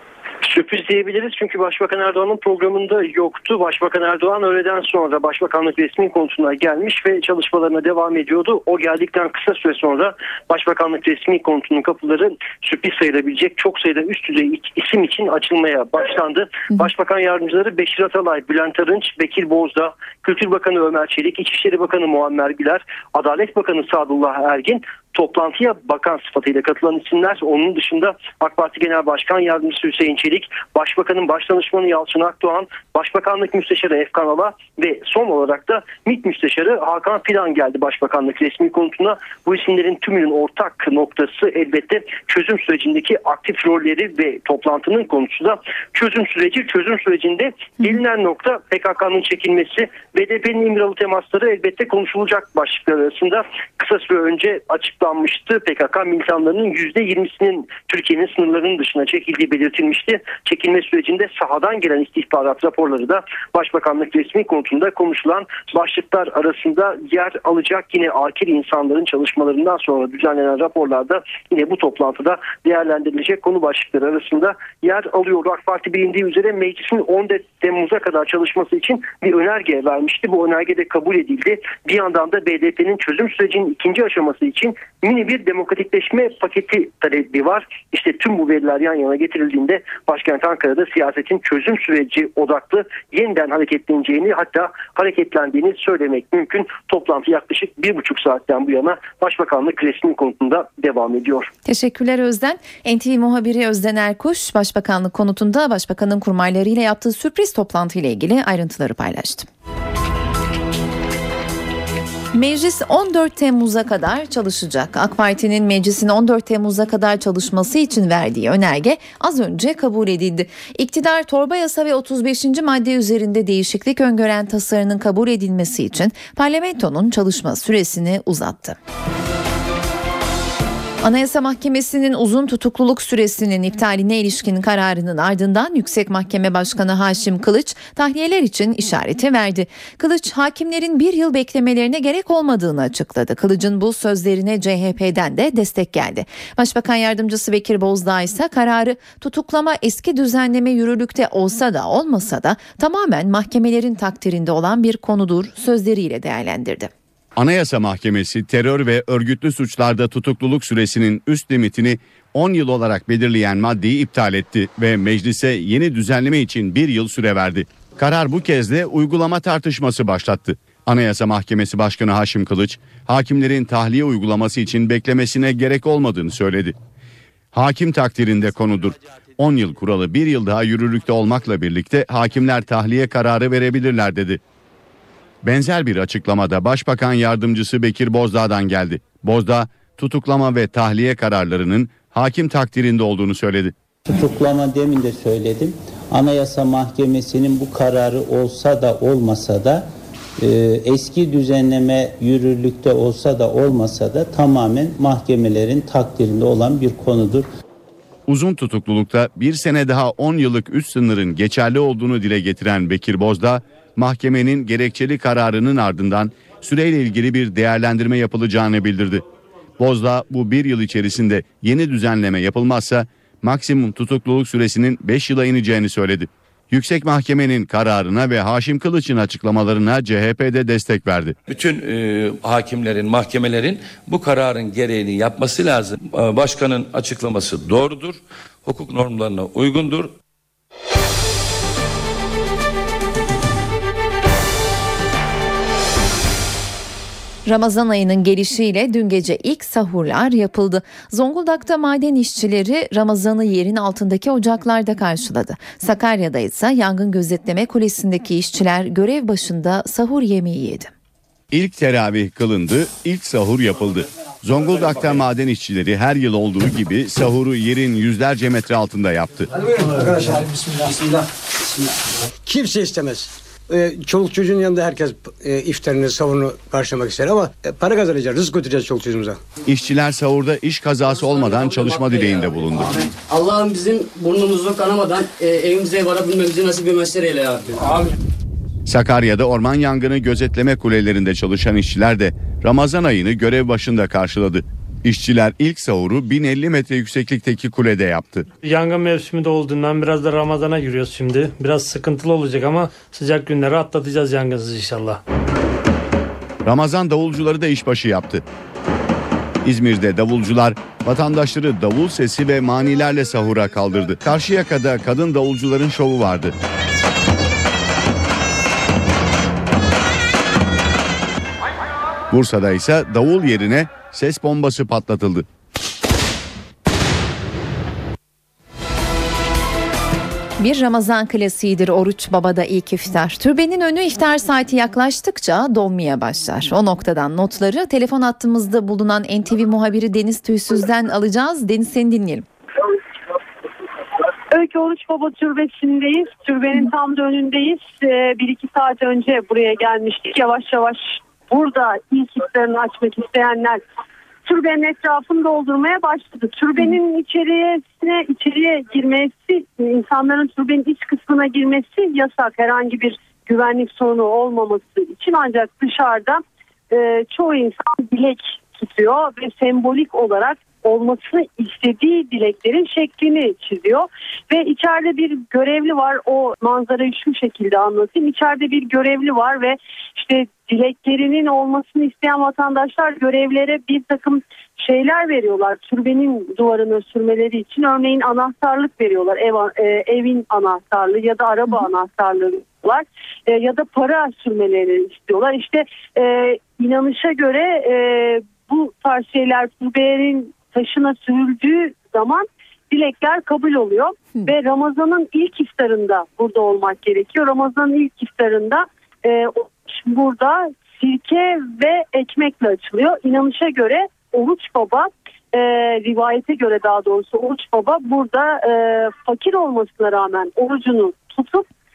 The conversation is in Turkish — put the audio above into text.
Sürpriz diyebiliriz çünkü Başbakan Erdoğan'ın programında yoktu. Başbakan Erdoğan öğleden sonra Başbakanlık resmi konusuna gelmiş ve çalışmalarına devam ediyordu. O geldikten kısa süre sonra Başbakanlık resmi konutunun kapıları sürpriz sayılabilecek çok sayıda üst düzey isim için açılmaya başlandı. Başbakan yardımcıları Beşir Atalay, Bülent Arınç, Bekir Bozdağ, Kültür Bakanı Ömer Çelik, İçişleri Bakanı Muammer Güler, Adalet Bakanı Sadullah Ergin toplantıya bakan sıfatıyla katılan isimler. Onun dışında AK Parti Genel Başkan Yardımcısı Hüseyin Çelik, Başbakanın Başdanışmanı Yalçın Akdoğan, Başbakanlık Müsteşarı Efkan Ala ve son olarak da MİT Müsteşarı Hakan Fidan geldi Başbakanlık resmi konutuna. Bu isimlerin tümünün ortak noktası elbette çözüm sürecindeki aktif rolleri ve toplantının konusu da çözüm süreci. Çözüm sürecinde gelinen nokta PKK'nın çekilmesi, BDP'nin İmralı temasları elbette konuşulacak başlıklar arasında. Kısa süre önce açıklanmıştı. PKK militanlarının %20'sinin Türkiye'nin sınırlarının dışına çekildiği belirtilmişti. Çekilme sürecinde sahadan gelen istihbarat raporları da Başbakanlık resmi konutunda konuşulan başlıklar arasında yer alacak. Yine akil insanların çalışmalarından sonra düzenlenen raporlarda yine bu toplantıda değerlendirilecek konu başlıkları arasında yer alıyor. AK Parti bilindiği üzere meclisin 14 Temmuz'a kadar çalışması için bir önerge vermişti. Bu önerge de kabul edildi. Bir yandan da BDP'nin çözüm sürecinin ikinci aşaması için mini bir demokratikleşme paketi talebi var. İşte tüm bu veriler yan yana getirildiğinde başkent Ankara'da siyasetin çözüm süreci odaklı yeniden hareketleneceğini hatta hareketlendiğini söylemek mümkün. Toplantı yaklaşık bir buçuk saatten bu yana Başbakanlık resmi konutunda devam ediyor. Teşekkürler Özden. NTV muhabiri Özden Erkuş, Başbakanlık konutunda Başbakanın kurmaylarıyla yaptığı sürpriz toplantı ile ilgili ayrıntıları paylaştı. Meclis 14 Temmuz'a kadar çalışacak. AK Parti'nin meclisin 14 Temmuz'a kadar çalışması için verdiği önerge az önce kabul edildi. İktidar torba yasa ve 35. madde üzerinde değişiklik öngören tasarının kabul edilmesi için parlamentonun çalışma süresini uzattı. Anayasa Mahkemesi'nin uzun tutukluluk süresinin iptaline ilişkin kararının ardından Yüksek Mahkeme Başkanı Haşim Kılıç tahliyeler için işareti verdi. Kılıç hakimlerin bir yıl beklemelerine gerek olmadığını açıkladı. Kılıç'ın bu sözlerine CHP'den de destek geldi. Başbakan Yardımcısı Bekir Bozdağ ise kararı tutuklama eski düzenleme yürürlükte olsa da olmasa da tamamen mahkemelerin takdirinde olan bir konudur sözleriyle değerlendirdi. Anayasa Mahkemesi terör ve örgütlü suçlarda tutukluluk süresinin üst limitini 10 yıl olarak belirleyen maddeyi iptal etti ve meclise yeni düzenleme için bir yıl süre verdi. Karar bu kez de uygulama tartışması başlattı. Anayasa Mahkemesi Başkanı Haşim Kılıç, hakimlerin tahliye uygulaması için beklemesine gerek olmadığını söyledi. Hakim takdirinde konudur. 10 yıl kuralı bir yıl daha yürürlükte olmakla birlikte hakimler tahliye kararı verebilirler dedi. Benzer bir açıklamada Başbakan Yardımcısı Bekir Bozdağ'dan geldi. Bozdağ tutuklama ve tahliye kararlarının hakim takdirinde olduğunu söyledi. Tutuklama demin de söyledim. Anayasa Mahkemesi'nin bu kararı olsa da olmasa da e, eski düzenleme yürürlükte olsa da olmasa da tamamen mahkemelerin takdirinde olan bir konudur. Uzun tutuklulukta bir sene daha 10 yıllık üst sınırın geçerli olduğunu dile getiren Bekir Bozdağ, mahkemenin gerekçeli kararının ardından süreyle ilgili bir değerlendirme yapılacağını bildirdi. Bozdağ bu bir yıl içerisinde yeni düzenleme yapılmazsa maksimum tutukluluk süresinin 5 yıla ineceğini söyledi. Yüksek Mahkemenin kararına ve Haşim Kılıç'ın açıklamalarına CHP'de destek verdi. Bütün e, hakimlerin, mahkemelerin bu kararın gereğini yapması lazım. E, başkanın açıklaması doğrudur, hukuk normlarına uygundur. Ramazan ayının gelişiyle dün gece ilk sahurlar yapıldı. Zonguldak'ta maden işçileri Ramazan'ı yerin altındaki ocaklarda karşıladı. Sakarya'da ise yangın gözetleme kulesindeki işçiler görev başında sahur yemeği yedi. İlk teravih kılındı, ilk sahur yapıldı. Zonguldak'ta maden işçileri her yıl olduğu gibi sahuru yerin yüzlerce metre altında yaptı. Arkadaşlar bismillah. Bismillah. Kimse istemez. Ee, çoluk çocuğun yanında herkes e, iftarını, savunu karşılamak ister ama e, para kazanacağız, rızık götüreceğiz çoluk çocuğumuza. İşçiler sahurda iş kazası olmadan çalışma dileğinde bulundu. Allah'ım bizim burnumuzu kanamadan e, evimize varabilmemizi nasip etmezler eyle ya Rabbi. Amin. Sakarya'da orman yangını gözetleme kulelerinde çalışan işçiler de Ramazan ayını görev başında karşıladı. İşçiler ilk sahuru 1050 metre yükseklikteki kulede yaptı. Yangın mevsimi de olduğundan biraz da Ramazan'a giriyoruz şimdi. Biraz sıkıntılı olacak ama sıcak günleri atlatacağız yangınsız inşallah. Ramazan davulcuları da işbaşı yaptı. İzmir'de davulcular vatandaşları davul sesi ve manilerle sahura kaldırdı. Karşıyaka'da kadın davulcuların şovu vardı. Bursa'da ise davul yerine ses bombası patlatıldı. Bir Ramazan klasiğidir oruç babada ilk iftar. Türbenin önü iftar saati yaklaştıkça donmaya başlar. O noktadan notları telefon hattımızda bulunan NTV muhabiri Deniz Tüysüz'den alacağız. Deniz seni dinleyelim. Öykü Oruç Baba Türbesi'ndeyiz. Türbenin tam da önündeyiz. Ee, bir iki saat önce buraya gelmiştik. Yavaş yavaş burada ilk iftarını açmak isteyenler türbenin etrafını doldurmaya başladı. Türbenin içerisine içeriye girmesi, insanların türbenin iç kısmına girmesi yasak. Herhangi bir güvenlik sorunu olmaması için ancak dışarıda e, çoğu insan dilek tutuyor ve sembolik olarak olmasını istediği dileklerin şeklini çiziyor. Ve içeride bir görevli var. O manzarayı şu şekilde anlatayım. İçeride bir görevli var ve işte dileklerinin olmasını isteyen vatandaşlar görevlere bir takım şeyler veriyorlar. Türbenin duvarına sürmeleri için örneğin anahtarlık veriyorlar. Ev, e, evin anahtarlığı ya da araba anahtarlığı veriyorlar. E, ya da para sürmelerini istiyorlar. İşte e, inanışa göre e, bu tarz şeyler türbelerin taşına sürüldüğü zaman dilekler kabul oluyor. Hı. Ve Ramazan'ın ilk iftarında burada olmak gerekiyor. Ramazan'ın ilk iftarında e, burada sirke ve ekmekle açılıyor. İnanışa göre Oruç Baba e, rivayete göre daha doğrusu Oruç Baba burada e, fakir olmasına rağmen orucunu tutup